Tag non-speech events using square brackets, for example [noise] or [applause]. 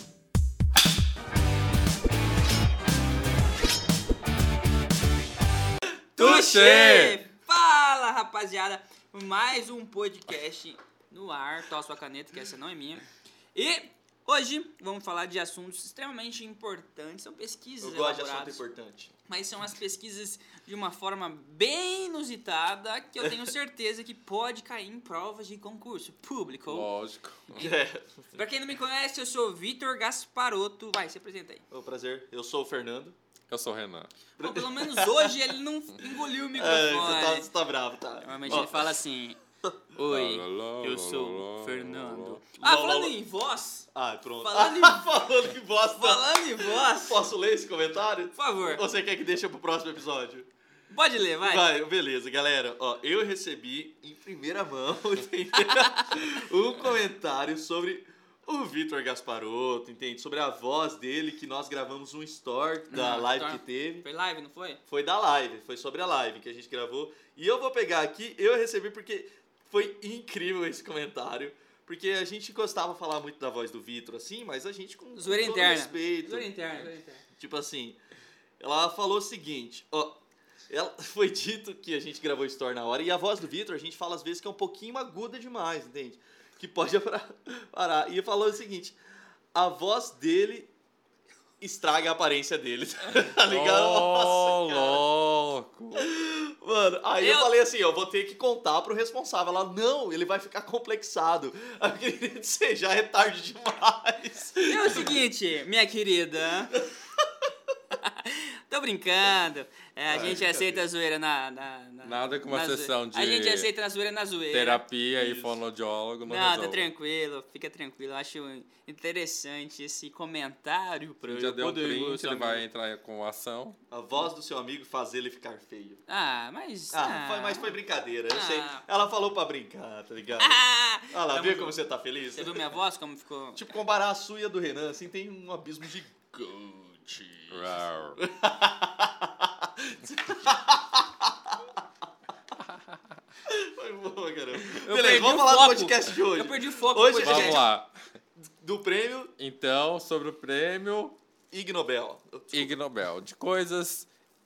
Tuxê! Fala, rapaziada! Mais um podcast no ar. Tó sua caneta, que essa não é minha. E hoje vamos falar de assuntos extremamente importantes. São pesquisas Eu gosto de assunto elaboradas, importante. [laughs] mas são as pesquisas de uma forma bem inusitada que eu tenho certeza que pode cair em provas de concurso público. Lógico. É, Pra quem não me conhece, eu sou Vitor Gasparotto. Vai, se apresenta aí. Ô, prazer, eu sou o Fernando. Eu sou o Renan. [laughs] Bom, pelo menos hoje ele não engoliu É, o você microfone. tá, você tá bravo, tá? Normalmente Ó, ele [laughs] fala assim: Oi, eu sou o Fernando. Lá, Ah, lá, falando lá. em voz, Ah, pronto. Falando [laughs] em- Falando em bosta. falando em voz, por [laughs] Posso ler esse comentário? favor, Ou você quer que deixe pro próximo episódio? pode ler, vai. Vai, beleza, galera. Ó, eu recebi em primeira mão [laughs] entendeu? um comentário sobre o Vitor Gasparotto, entende? Sobre a voz dele, que nós gravamos um story da Ah, live tá. que teve. Foi live, não foi? Foi da live, foi sobre a live que a gente gravou. E eu vou pegar aqui, eu recebi porque foi incrível esse comentário. Porque a gente gostava de falar muito da voz do Vitor, assim, mas a gente com Zoeira todo interna. respeito. Zoeira interna. Tipo assim, ela falou o seguinte, ó. Ela, [laughs] foi dito que a gente gravou Story na hora e a voz do Vitor a gente fala às vezes que é um pouquinho aguda demais, entende? Que pode [laughs] parar- parar. E falou o seguinte: a voz dele estraga a aparência dele. [laughs] Tá ligado? Oh, cara. louco. Mano, aí eu... Eu- falei assim, eu vou ter que contar pro responsável. Ela, não, ele vai ficar complexado. [laughs] Aí eu queria dizer, já é tarde demais. É o seguinte, minha querida. [laughs] Tô brincando. É, a Ah, gente brincadeira. aceita a zoeira na. na, na- Nada com uma na zoe- sessão de A gente aceita a zoeira na zoeira. Terapia Isso. e fonoaudiólogo não, Não, tá resolve. tranquilo, fica tranquilo. Eu acho interessante esse comentário pro Já deu um poder print, ele evolucionar. vai entrar com ação. A voz do seu amigo faz ele ficar feio. Ah, mas. Ah, foi- mas foi brincadeira, eu Ah. sei. Ela falou pra brincar, tá ligado? [laughs] Ah! Olha lá, Tamo vê junto. como você tá feliz? Você viu minha voz como ficou? Tipo, comparar a sua e a do Renan, assim, tem um abismo gigante. Rar. Foi boa, caramba. perdi Beleza, o vamos falar foco. do podcast de hoje. Eu perdi o foco Hoje do a [laughs] podcast. Vamos lá. Do prêmio Então, sobre o prêmio Ig Nobel. Ig Nobel. De coisas